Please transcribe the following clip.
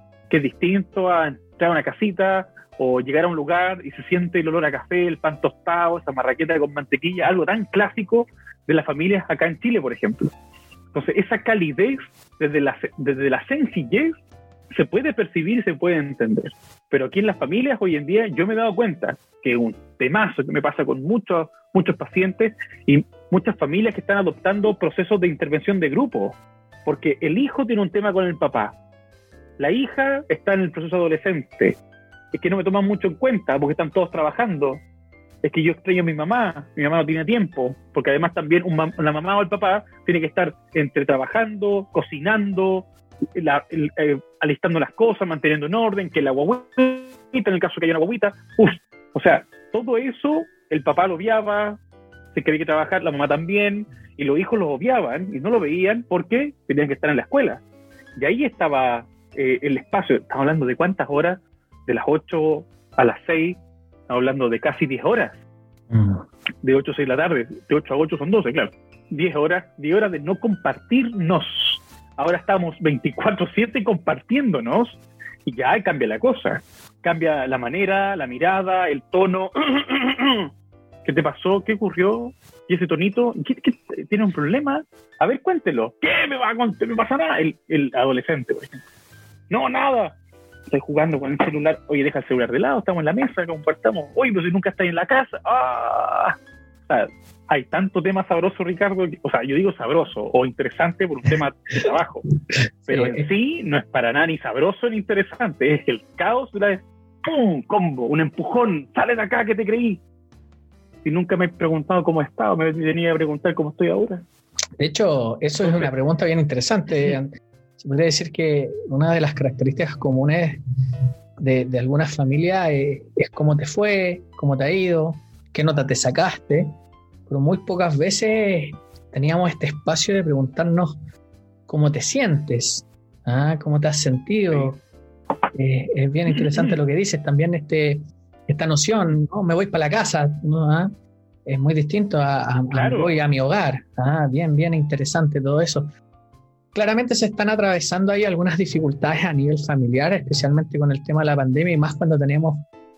que es distinto a entrar a una casita o llegar a un lugar y se siente el olor a café, el pan tostado, esa marraqueta con mantequilla, algo tan clásico de las familias acá en Chile, por ejemplo. Entonces, esa calidez, desde la, desde la sencillez, se puede percibir y se puede entender. Pero aquí en las familias hoy en día yo me he dado cuenta que un temazo que me pasa con muchos, muchos pacientes y muchas familias que están adoptando procesos de intervención de grupo, porque el hijo tiene un tema con el papá, la hija está en el proceso adolescente, es que no me toman mucho en cuenta porque están todos trabajando, es que yo extraño a mi mamá, mi mamá no tiene tiempo, porque además también la mamá o el papá tiene que estar entre trabajando, cocinando, eh, alistando las cosas, manteniendo en orden, que la guaguita, en el caso que haya una guaguita, o sea, todo eso el papá lo obviaba, se quería que trabajar, la mamá también, y los hijos lo obviaban y no lo veían porque tenían que estar en la escuela. Y ahí estaba eh, el espacio, estamos hablando de cuántas horas, de las 8 a las 6, estamos hablando de casi 10 horas. Mm. De 8 a 6 de la tarde, de 8 a 8 son 12, claro. 10 horas, 10 horas de no compartirnos ahora estamos 24/7 compartiéndonos y ya cambia la cosa. Cambia la manera, la mirada, el tono. ¿Qué te pasó? ¿Qué ocurrió? ¿Y ese tonito? ¿Qué, tiene un problema, a ver, cuéntelo. ¿Qué me va a contar? ¿Me pasa nada? El, el adolescente, por ejemplo. No, nada. Estoy jugando con el celular. Oye, deja el celular de lado, estamos en la mesa, compartamos. Oye, pero si nunca estás en la casa. ¡Ah! Hay tanto tema sabroso, Ricardo. o sea, yo digo sabroso o interesante por un tema de trabajo. Pero en sí no es para nada ni sabroso ni interesante. Es el caos de la ¡pum! combo, un empujón. Sale de acá que te creí. Si nunca me he preguntado cómo he estado, me venía a preguntar cómo estoy ahora. De hecho, eso es una pregunta bien interesante. Se podría decir que una de las características comunes de, de algunas familias es, cómo te fue, cómo te ha ido, qué nota te sacaste, pero muy pocas veces teníamos este espacio de preguntarnos cómo te sientes, ¿ah? cómo te has sentido. Eh, es bien interesante lo que dices, también este, esta noción, ¿no? me voy para la casa, ¿no? ¿Ah? es muy distinto a, a, voy a mi hogar. Ah, bien, bien interesante todo eso. Claramente se están atravesando ahí algunas dificultades a nivel familiar, especialmente con el tema de la pandemia y más cuando tenemos